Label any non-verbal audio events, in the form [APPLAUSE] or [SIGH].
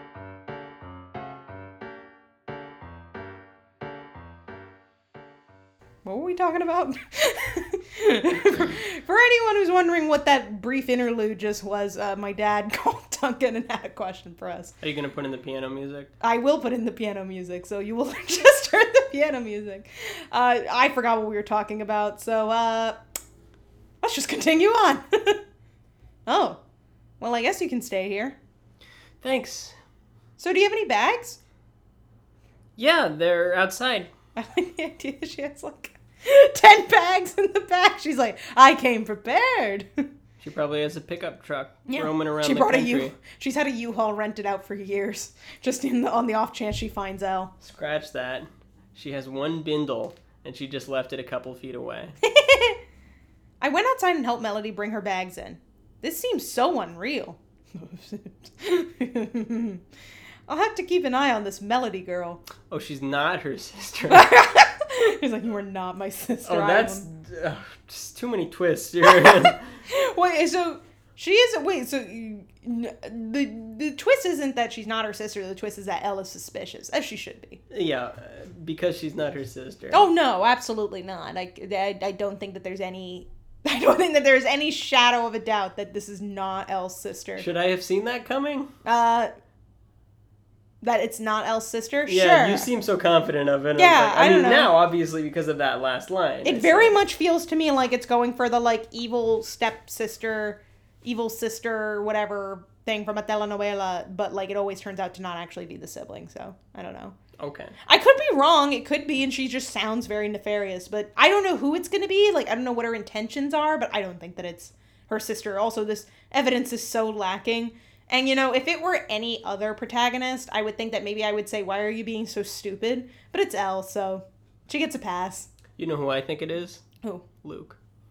What were we talking about? [LAUGHS] For anyone who's wondering what that brief interlude just was, uh, my dad [LAUGHS] called Duncan and had a question for us. Are you gonna put in the piano music? I will put in the piano music, so you will [LAUGHS] just hear the piano music. Uh, I forgot what we were talking about, so uh, let's just continue on. [LAUGHS] oh, well, I guess you can stay here. Thanks. So, do you have any bags? [LAUGHS] Yeah, they're outside. I like the idea that she has like [LAUGHS] 10 bags in the back. She's like, I came prepared. [LAUGHS] She probably has a pickup truck Yeah. roaming around she the brought country. a U. She's had a U-Haul rented out for years, [LAUGHS] just in the, on the off chance she finds [LAUGHS] L. Scratch that. She has one bindle, and [LAUGHS] she just left it a couple feet away. I went outside and helped Melody bring her bags in. This seems so unreal. [LAUGHS] I'll have to keep an eye on this Melody [LAUGHS] girl. Oh, she's not her sister. He's like, you are not my sister. [LAUGHS] Oh, I that's am." uh, just too many [LAUGHS] twists. [LAUGHS] You're- wait. So she isn't. Wait. So you- n- the the twist isn't that she's not her sister. The twist is that Ella's suspicious, as she should be. yeah, uh, because she's not her sister. Oh no, absolutely not. I, I, I don't think that there's any. [LAUGHS] I don't think that there's any shadow of a doubt that this is not Elle's sister. Should I have seen that coming? Uh, that it's not Elle's sister. Yeah, sure. you seem so confident of it. and Yeah, was like, I, I mean don't know. now obviously because of that last line. it it's very like- much feels to me like it's going for the like evil stepsister, evil sister, whatever thing from a telenovela, but like it always turns out to not actually be the sibling. So I don't know. okay. I could be wrong. It could be, and she just sounds very nefarious. But I don't know who it's going to be. Like I don't know what her intentions are, but I don't think that it's her sister. Also, this evidence is so lacking. And you know, if it were any other protagonist, I would think that maybe I would say, "Why are you being so stupid?" But it's Elle, so she gets a pass. You know who I think it is? Who? Luke.